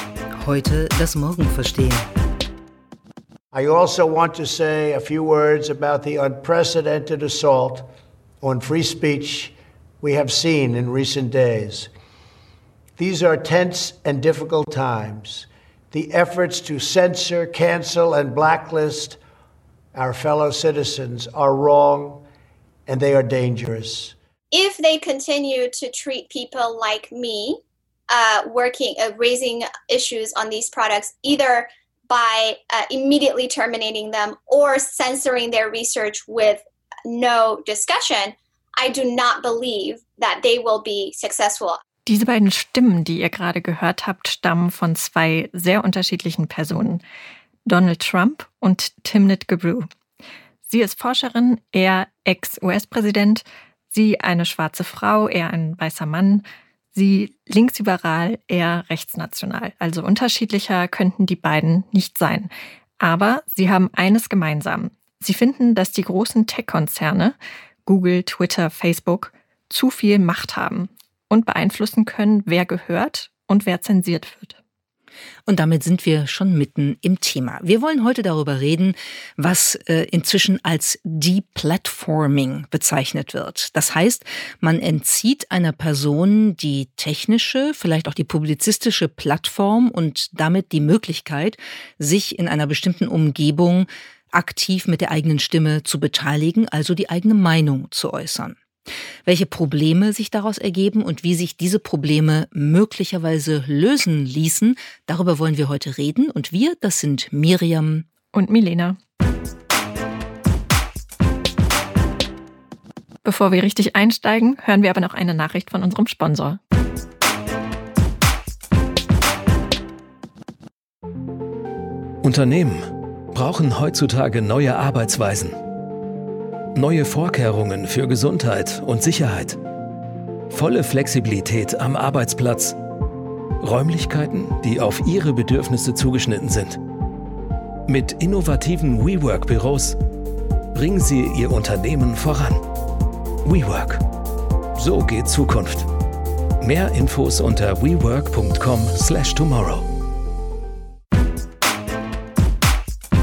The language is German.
heute das Morgen verstehen. I also want to say a few words about the unprecedented assault on free speech we have seen in recent days. These are tense and difficult times. The efforts to censor, cancel, and blacklist our fellow citizens are wrong and they are dangerous. If they continue to treat people like me, uh, working, uh, raising issues on these products, either by uh, immediately terminating them or censoring their research with no discussion, I do not believe that they will be successful. Diese beiden Stimmen, die ihr gerade gehört habt, stammen von zwei sehr unterschiedlichen Personen. Donald Trump und Timnit Gebru. Sie ist Forscherin, er Ex-US-Präsident, sie eine schwarze Frau, er ein weißer Mann, sie linksliberal, er rechtsnational. Also unterschiedlicher könnten die beiden nicht sein. Aber sie haben eines gemeinsam. Sie finden, dass die großen Tech-Konzerne, Google, Twitter, Facebook, zu viel Macht haben und beeinflussen können, wer gehört und wer zensiert wird. Und damit sind wir schon mitten im Thema. Wir wollen heute darüber reden, was äh, inzwischen als Deplatforming bezeichnet wird. Das heißt, man entzieht einer Person die technische, vielleicht auch die publizistische Plattform und damit die Möglichkeit, sich in einer bestimmten Umgebung aktiv mit der eigenen Stimme zu beteiligen, also die eigene Meinung zu äußern. Welche Probleme sich daraus ergeben und wie sich diese Probleme möglicherweise lösen ließen, darüber wollen wir heute reden. Und wir, das sind Miriam und Milena. Bevor wir richtig einsteigen, hören wir aber noch eine Nachricht von unserem Sponsor. Unternehmen brauchen heutzutage neue Arbeitsweisen neue Vorkehrungen für Gesundheit und Sicherheit, volle Flexibilität am Arbeitsplatz, Räumlichkeiten, die auf Ihre Bedürfnisse zugeschnitten sind. Mit innovativen WeWork-Büros bringen Sie Ihr Unternehmen voran. WeWork. So geht Zukunft. Mehr Infos unter wework.com/tomorrow.